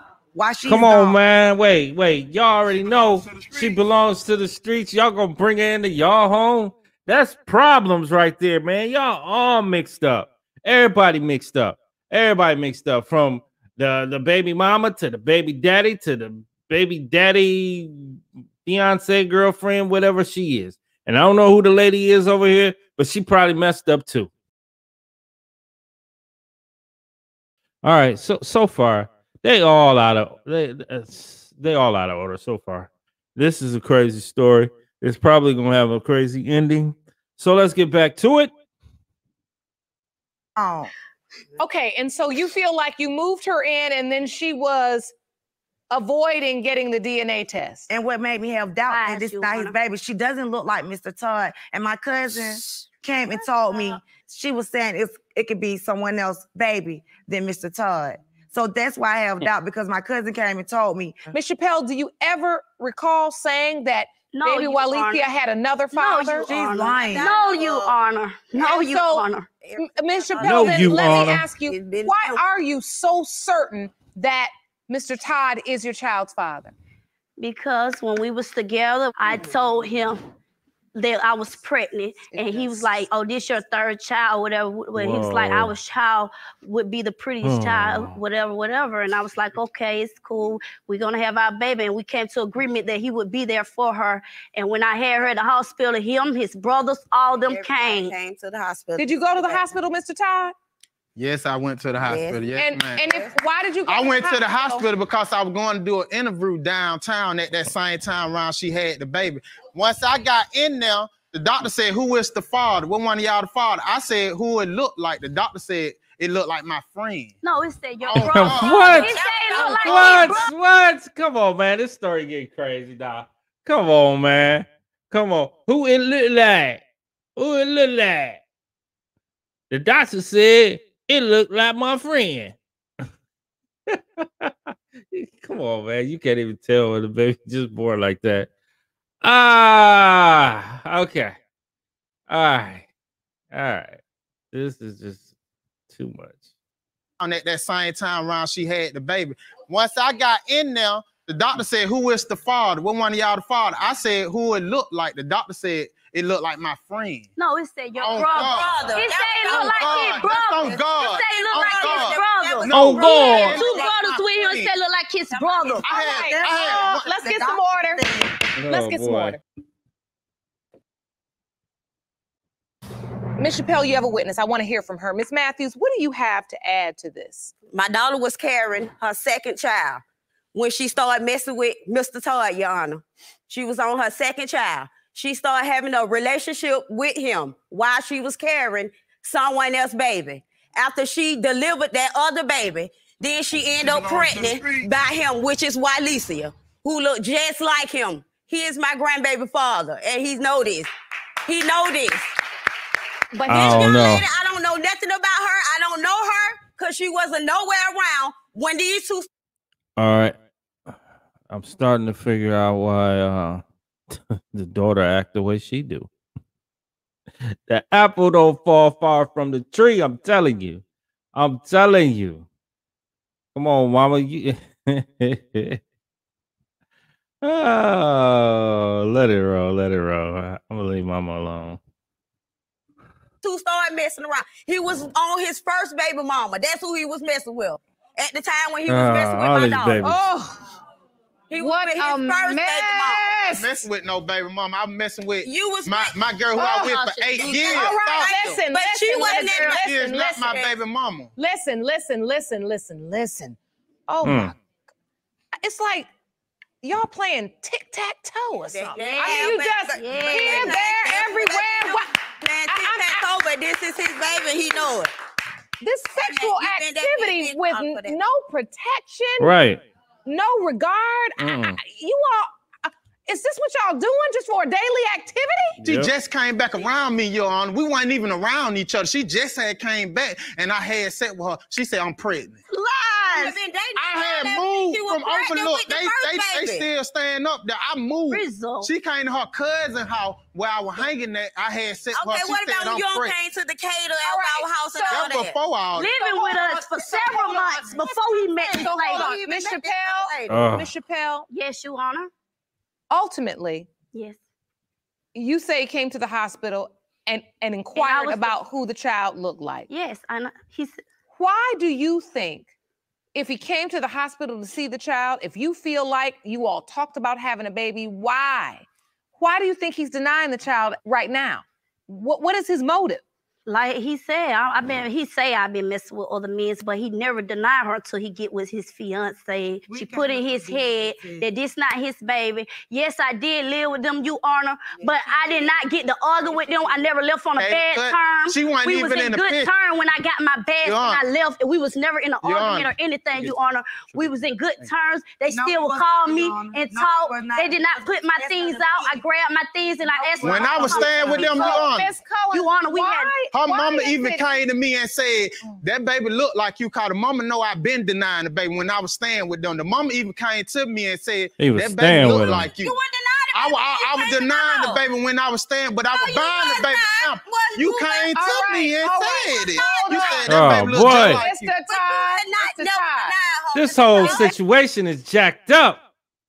While she's Come on, gone. man. Wait, wait. Y'all already know she belongs to the streets. Y'all gonna bring her into y'all home? That's problems right there, man. Y'all all mixed up. Everybody mixed up. Everybody mixed up from the the baby mama to the baby daddy to the baby daddy fiance girlfriend, whatever she is. And I don't know who the lady is over here, but she probably messed up too. All right, so so far they all out of they they all out of order so far. This is a crazy story. It's probably gonna have a crazy ending. So let's get back to it. Oh, Okay, and so you feel like you moved her in and then she was avoiding getting the DNA test. and what made me have doubt Why that is this you not his baby? She doesn't look like Mr. Todd. And my cousin came and told me she was saying it's it could be someone else baby than Mr. Todd. So that's why I have hmm. doubt because my cousin came and told me uh. Ms. Chappelle, do you ever recall saying that No, baby you had another father? you She's honor. lying. No, you honor. No, And you so- honor. M- Ms. Chappelle, No, then you let Honor. me ask you, why are you so certain that Mr. Todd is your child's father? Because when we was together, I told him that I was pregnant, and he was like, "Oh, this your third child, whatever." When he was like, "Our child would be the prettiest Oh. child, whatever, whatever," and I was like, "Okay, it's cool. We're gonna have our baby," and we came to agreement that he would be there for her. And when I had her at the hospital, him, his brothers, all them came. came to the hospital. Did you go to the hospital, Mr. Todd? Yes, I went to the hospital. Yes, and ma'am. and if, why did you go I went to the hospital because I was going to do an interview downtown at that same time around she had the baby. Once I got in there, the doctor said, Who is the father? What one of y'all the father? I said, Who it looked like? The doctor said, It looked like my friend. No, it said your Oh, brother. what? He said it like What? his. What? Come on, man. This story getting crazy now. Come on, man. Come on. Who it look like? Who it look like? The doctor said it looked like my friend. Come on, man. You can't even tell when the baby just born like that. Ah, okay. All right. All right. This is just too much. On at that same time around she had the baby. Once I got in there, the doctor said, Who is the father? What one of y'all the father? I said, Who it looked like? The doctor said, It looked like my friend. No, it said your On brother. God. He said it looked like God. his That's brother. on God. He said it looked like God. his brother. No, He God. had two brothers with him. He said look like his brother. I had, I had uh, let's get some order. said- Let's Oh, get some order. Miss Chappelle, you have a witness. I want to hear from her. Miss Matthews, what do you have to add to this? My daughter was carrying her second child when she started messing with Mr. Todd, Your Honor. She was on her second child. She started having a relationship with him while she was carrying someone else's baby. After she delivered that other baby, then she ended up pregnant by him, which is Walesia, who looked just like him. He is my grandbaby father, and he know this. He know this. But this I young know. lady, I don't know nothing about her. I don't know her because she wasn't nowhere around when these two All right. I'm starting to figure out why uh the daughter act the way she do. The apple don't fall far from the tree. I'm telling you. I'm telling you. Come on, mama. You oh, let it roll. Let it roll. I'm gonna leave mama alone. two started messing around. He was on his first baby mama. That's who he was messing with at the time when he was Ah, messing with all my daughter. babies. Oh, He was what with his a first baby mama. mess. messing with no baby mama. I'm messing with You was my, my girl who Oh, I with for eight you- years. All right, Tasha. listen, But she wasn't listen, in the- She is listen, not my listen, baby mama. listen, listen, listen, listen, listen. Oh Hmm. my, it's like y'all playing tic tac toe or something. Yeah, I mean, you but- just but- here, but- there, but- everywhere. but- What? Man, I- I- tic-tac-toe, but this is his baby. He know it. This sexual you think that activity with is out for that? no protection, Right. No regard. I- Mm. I- you all, uh, is this what y'all doing just for a daily activity? She Yep. just came back around me, Your Honor. We weren't even around each other. She just had came back, and I had sex with her. She said, "I'm pregnant." Lie. Have been I had moved she from Overlook. with the They, they, they still staying up there. I moved. Rizzo. She came to her cousin house where I was hanging at. I had sent her. Okay, She what about when I'm you all came to Decatur All right, at our house and so- all That that? before all that. Living with us for several months before he met this So hold on, lady. Miss met this Chappelle. Uh, Miss Chappelle, Yes, Your Honor. ultimately, Yes. you say he came to the hospital and, and inquired was- about who the child looked like. Yes. I know. He's Why do you think, if he came to the hospital to see the child, if you feel like you all talked about having a baby, why? Why do you think he's denying the child right now? What What is his motive? Like he said, I, I been he say I've been messing with other men, but he never denied her till he get with his fiance. We she put in his head that. that this not his baby. Yes, I did live with them, you honor, but I did not get the argue with them. I never left on a bad term. She wasn't We was in in good picture. term when I got my Your and I left. We was never in an Your argument Honor. or anything, you honor. We was in good terms. They No, still would call me Honor. and No, talk. They did not put my things out. I grabbed my things and I asked When I was staying with them, So, Your Honor, You Honor, we had- her why mama even it- came to me and said, mm. that baby looked like you called the mama know I've been denying the baby when I was staying with them. The mama even came to me and said, He was that staying baby with look like you. You wouldn't deny I, I, I was denying the baby when I was staying, but I was No, you buying the baby. not. Now, you you came was- to all me right, and all said it. You said that Oh, baby look oh, boy. like Mr. Todd, Mr. would not never Todd. this whole situation is jacked up.